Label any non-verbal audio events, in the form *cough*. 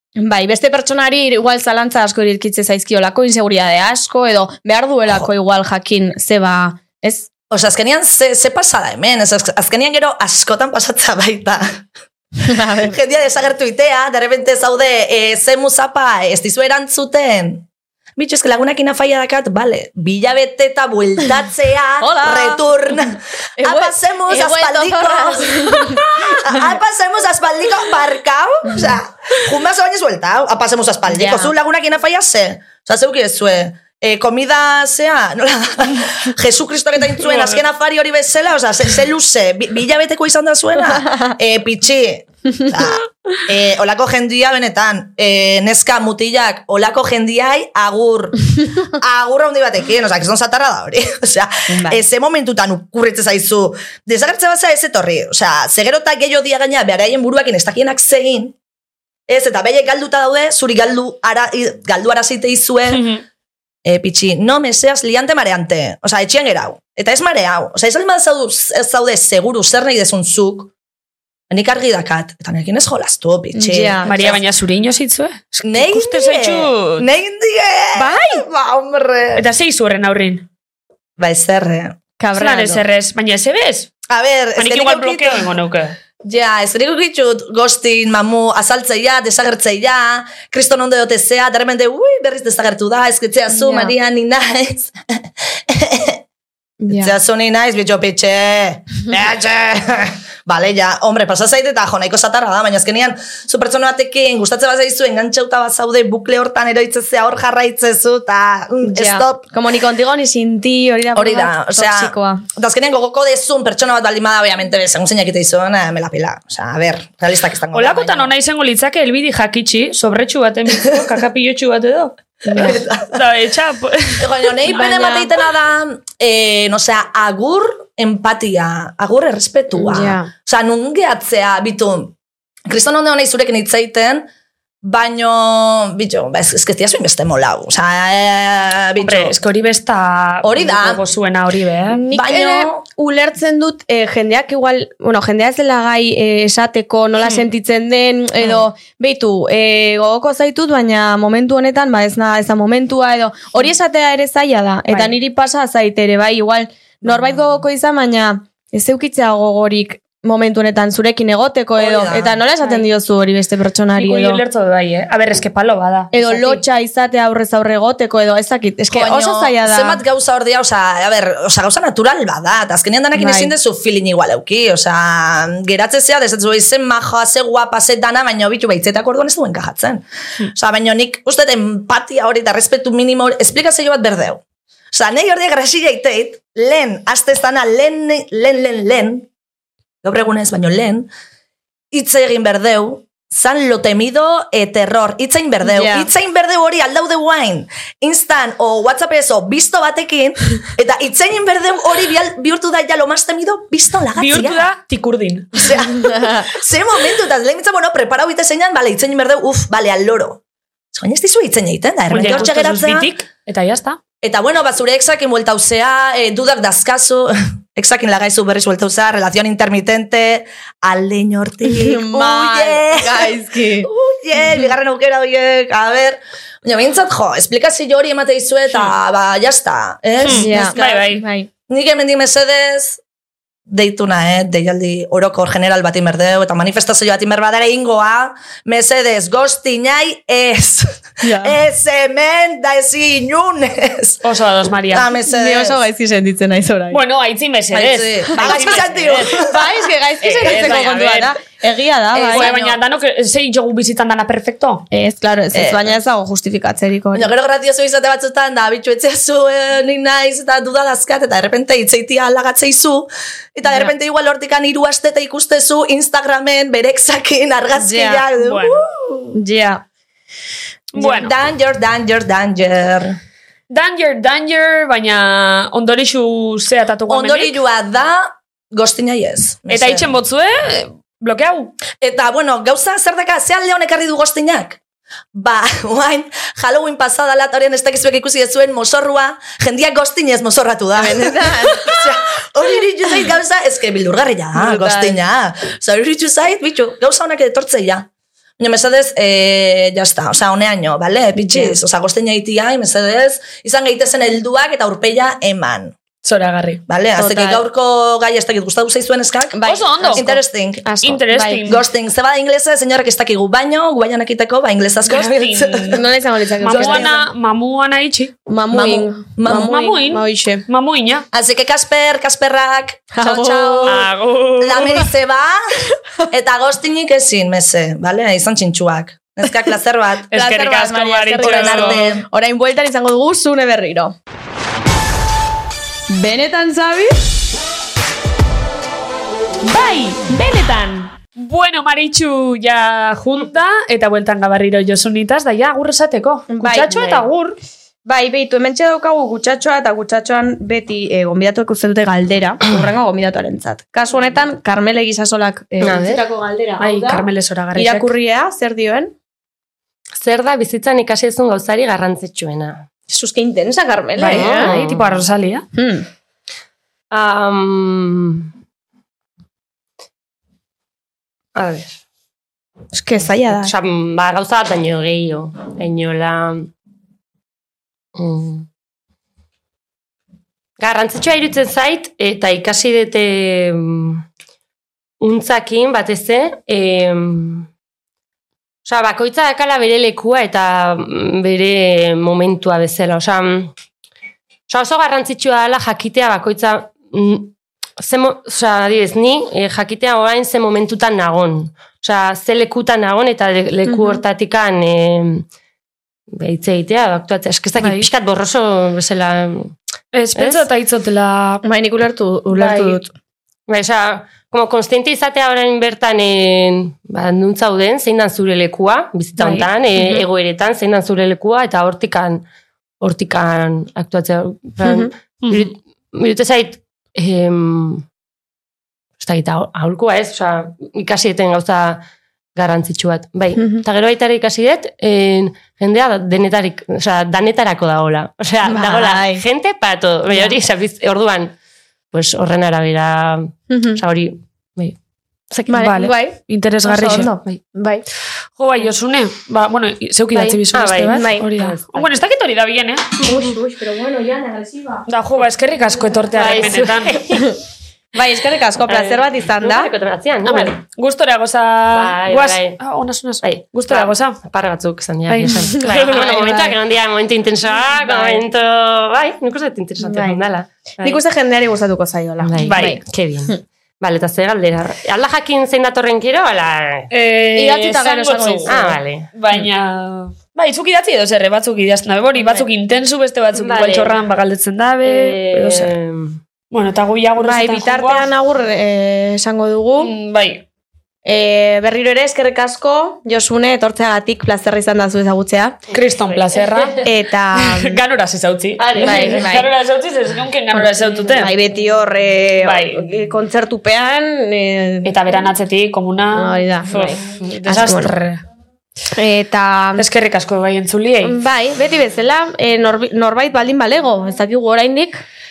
Bai, beste pertsonari igual zalantza asko irkitze zaizkiolako, inseguridade asko, edo behar duelako igual jakin zeba, ez? Osea, azkenian, ze, ze pasada hemen, ez, az- azkenian gero askotan pasatza *laughs* baita. Jendia desagertu itea, derrepente zaude, e, ze muzapa, ez dizu erantzuten. Bitxo, eske lagunak inafaia dakat, bale, bilabete eta bueltatzea, *laughs* Hola. return. *laughs* He vuel- Apa zemuz he vuelto *laughs* aspaldiko. *laughs* Apa zemuz aspaldiko barkau. Osea, junbaz baina zueltau, apa zemuz aspaldiko. Ja. Zu lagunak inafaia ze. Osea, zeuki ez zue. Eh, komida zea, nola, *laughs* Jesu Kristok eta intzuen azken afari hori bezala, osea, ze, ze luze, bi, bilabeteko izan da zuena, eh, pitxi, Osea, eh, olako jendia benetan, eh, neska mutilak, olako jendiai agur, agur handi batekin, osea, kriston zatarra da hori, *laughs* osea, Bai. ez ze momentutan ukurretze zaizu, desagertze bazea ez etorri, osea, ze gero eta gehiago dia gaina, beraien buruakin ez dakienak zegin, ez, eta beraiek galduta daude, zuri galdu ara, i- galdu arazite izue, Mhm. e, pitxi, no me seas liante mareante. Osa, etxean gerau. Eta ez mareau. Osa, ez alma zaudu, ez zaude seguru zer nahi dezun zuk, nik argi dakat. Eta nekin ez jolastu, pitxi. Ah, Ja. Maria, baina zure ino zitzue. Nei Ikusten zaitut. Nei indie! Bai? Ba, hombre! Eta zei horren aurrin. Ba, ez zerre. Zan ez errez, baina ez ebez. A ber, ez Banik genik igual eukitu- blokeo ingo neuke. Ja, ez genik ukitxut, gostin, mamu, azaltzeia, desagertzeia, kriston ondo eotezea, derremende, ui, berriz desagertu da, ezketzea zu, Ja. Maria, ni naiz. Ja. *laughs* Zea zuni naiz, bitxo pitxe. *laughs* Bitxe. Bale, ja, hombre, pasa zaite eta jo, nahiko zatarra da, baina azkenean, zu pertsona batekin, gustatze bat zaizu, engantxauta bat zaude, bukle hortan eroitzezea, hor jarraitzezu, eta mm, Ja. stop. Como ni contigo ni sin ti, hori da. Hori da, forma osea, toxikoa. *laughs* eta azkenean gogoko dezun pertsona bat baldin bada, obviamente, bez, egun zeinak ite izan, eh, me la pila. Osea, a ber, realistak izango. da, Olakotan baina- ona izango litzake elbidi jakitxi, sobretxu baten *laughs* bitzeko, kakapilotxu bat edo. Da, etxa, po- Baina, nahi pene Baina- mateitena da, eh, no, osea, agur empatia, agur errespetua. Ja. Osea, nun gehatzea, bitu, kriston ondo nahi zurekin hitz egiten, baino, bitu, ba, ez, ez zuin beste molau. Osea, e, bitu, hombre, eske hori besta... Hori da. gogo zuena hori be, eh? Nik Baina- ere ulertzen dut eh, jendeak igual, bueno, jendea ez dela gai eh, esateko nola Hmm. sentitzen den, edo, beitu, eh, gogoko zaitut, baina momentu honetan, ba ez na, ez da momentua, edo, hori esatea ere zaila da, Hmm. eta Bai. Ah. niri pasa zait ere, bai, igual, norbait gogoko izan, baina ez eukitzea gogorik momentu honetan zurekin egoteko, Hori edo, da. eta nola esaten diozu hori beste pertsonari, Bai. Nik hori edo, ulertu bai, eh? A ber, eske palo bada. edo Zati. lotxa izatea aurrez aurre egoteko, edo, ez dakit, eske Baino, oso zaila da. Zenbat gauza hor dira, osea, a ber, osea, gauza natural bada, eta azkenean danakin Bai. ezin dezu feeling igual euki, osea, geratze zea, desetzu behi zen maja, ze guapa, ze dana, baina bitu behitzetak orduan ez duen kajatzen. Hmm. Osea, baina nik uste dut empatia hori eta respetu minimo hori, esplikazio bat berdeu. Osea, nahi hori grasi jaiteit, lehen, aste zana, lehen, lehen, lehen, lehen, gaur egunez, baino lehen, hitz egin berdeu, zan lo temido e terror, itzein berdeu, Ja. itzein berdeu hori aldaude guain, instan o whatsapp o bisto *laughs* batekin, eta itzein berdeu hori bial- bihurtu da ja lo más temido bisto lagatzia. Bihurtu *laughs* da, tikurdin. Osea, *laughs* ze momentu, eta lehen mitza, bueno, preparau ite zeinan, bale, itzein berdeu, uf, bale, al loro. Zoin ez dizu itzein egiten, da, Oia, erremete hortxe ikusten zuz geratzea. bitik, eta jazta. Eta bueno, bat zure exakin bueltauzea, e, dudak dazkazu, *laughs* exakin lagaizu berriz bueltauzea, relación intermitente, alde inortik, *laughs* Mal, uie, *laughs* gaizki. uie, bigarren aukera horiek, a ber, baina bintzat jo, esplikazio hori emate izu eta, Hmm. ba, jazta, ez? Ja. Neska. Bai, bai. Bai. Nik hemendik mesedez, deituna, eh? deialdi orokor general bat inberdeu, eta manifestazio bat inberbadara ingoa, mesedez, goztinai ez. Ja. Ez hemen da ez inunez. Oso ados, Maria. Da, mesedez. Ni oso gaizki sentitzen naiz orain. Bueno, aitzin mesedez. Bai, Aitzi, ba, gaizki sentiu. Ba, eske gaizki Ez, sentitzeko baina, kontua a da. ber, Egia da, Ez, bai. Oe, baina danok eh, zein jogu bizitzan dana perfecto? Ez, klaro, ez, ez, Eh. baina ez dago justifikatzeriko. hori. Baina gero grazioso izate batzutan, da, bitxu etzea zu, eh, ni naiz, eta duda dazkat, eta errepente itzeitia alagatzeizu, eta Ja. errepente igual hortikan hiru aste eta ikustezu Instagramen, berekzakin, argazkia, Ja, du, bueno. Ja. Bueno, Danger, danger, danger. danger, danger, baina ondorixu zeatatuko hemenik. Ondorioa da, gostina ez. Eta itxen botzue, blokeau. Eta, bueno, gauza zer daka, ze alde honek harri du goztinak? Ba, *laughs* guain, Halloween pasada latorian ez dakizuek ikusi ez zuen mozorrua, jendiak goztinez mozorratu *laughs* da. Osea, Hori ditu zait gauza, ezke bildurgarri da, Brutal. goztina. Osa, hori ditu zait, bitxu, gauza honak etortzeia. Baina, mesedez, e, jazta, oza, honeaino, bale, bitxiz, oza, goztina itiai, mesedez, izan gaitezen helduak eta urpeia eman. Zora garri. Bale, azteke Total. gaurko gai ez dakit gustatu zaizuen eskak? Bai, Oso ondo. Interesting. Asko. Interesting. Ghosting, ze bada inglesa, señorak ez dakigu baino, guaianak iteko, ba inglesazko. Ghosting. Bai. Nola izango litzak? Mamuana, mamuana itxi. Mamuin. Mamu- mamuin. Mauixe. Mamuina. *laughs* Así que Kasper, Kasperrak, txau, Agur. txau. Agur. Lamerize ba, eta ghostinik ezin, meze, bale, izan txintxuak. Nezkak lazer bat. Eskerrik Plazer bat, asko, Maria, eskerrik Maritxo. asko. Orain arte. Orain bueltan izango dugu zune berriro. Benetan zabi? Bai, benetan. Bueno, Maritxu ja junta, eta bueltan gabarriro josunitaz, da ja agur esateko. Bai, Kutsatxo bai. eta agur. Bai, behitu, hemen daukagu gutsatxoa eta gutsatxoan beti eh, gombidatuek uste dute galdera, urrengo gombidatuaren zat. Kasu honetan, Carmele Gizasolak eh, A ber. utzitako galdera. Ai, hau da, Carmele zoragarri. Irakurria, zer dioen? Zer da bizitzan ikasi duzun gauzari garrantzitsuena? Jesuz, que intensa, Carmele. Bai, eh? bai, tipo arrosalia. Hmm. Um, a ber, Eske zaila da. osa, ba, gauza bat baino gehiago. Gainola... Mm, garrantzitsua irutzen zait, eta ikasi dute mm, untzakin batez em, Osa, bakoitza dakala bere lekua eta mm, bere momentua bezala. mm, Osa, osa oso garrantzitsua dela jakitea bakoitza... mm, Ze, mo- osa, adibidez, ni eh, jakitea orain ze momentutan nagon. Osa, ze lekutan nagon eta le- leku Mhm. hortatikan eh, behitze egitea, aktuatzea. Eske ez dakit Bai. pixkat borroso bezala... Ez, pentsa eta itzotela... Bai, nik ulertu, ulertu Bai. dut. Ba, osa, como konstiente izatea orain bertan, eh, ba, nuntzauden, zein dan zure lekua, bizitza Bai. honetan, eh, Mhm. egoeretan, zein dan zure lekua, eta hortikan, hortikan aktuatzea. Mm Mhm. Mhm. Birute zait, em, ez da gita, aholkua ez, osa, ikasi eten gauza garrantzitsu bat. Bai, Mhm. eta gero baita ere ikasi dut, en, jendea denetarik, osa, danetarako dagola. Osea, Bai. dagola, gente para todo. Bai, hori, osa, biz- orduan, pues horren arabera Mhm. Osa hori, bai. Zaki, Vale. Bai, Interesgarri Oso xe. ondo. Bai. bai. Jo, bai, Josune. Ba, bueno, zeuk idatzi bizu Ah, beste bai, bat. bai. Hori da. Bai. Ah, Bueno, ez dakit hori da bien, eh? Da, jo, ba, eskerrik asko etortea Bai, zu- benetan. Bai, eskerrik asko, placer bat izan da. Nuntzareko tomatzean, Hombre, Ah, bueno. gustora goza... Bai, guaz... bai. Ah, onas, onas. Bai. Gustora Bai. goza. Parra batzuk izan dira. Bai. Bai. *laughs* Bai. Bai, Bueno, bai. momentuak egon dira, momentu intensoak, momentu... Bai, nik uste dut interesatzen Bai. bai. dala. Nik uste jendeari gustatuko zaiola. Bai, bai. Bai. Ke bien. Bale, eta ze galdera. Ala jakin zein datorren kero, ala... Eh, Idatzita gero esango esango dugu. Ah, bale. Baina... Bai, zuk idatzi edo zerre, batzuk idazten dabe, hori, batzuk intensu, beste batzuk Vale. igual txorran bakaldetzen dabe, edo zer. Eh, Bueno, eta gui agur Bai, esaten bitartean joango agur eh, esango dugu. goaz. Mm, Bai, E, berriro ere eskerrik asko, Josune, etortzeagatik plazerra izan da zu ezagutzea. kriston plazerra. *laughs* Eta... mm, Ganora zezautzi. Are, bai, *laughs* bai. Ganora zezautzi, ez genken ganora zezautute. Bai, beti hor eh, Bai. kontzertupean... eh, Eta beran atzetik, komuna... Hori da, Uf, bai. Desastre. Eta... Eskerrik asko bai entzuliei. Bai, beti bezala, eh, norbi- norbait baldin balego, ez dakigu oraindik.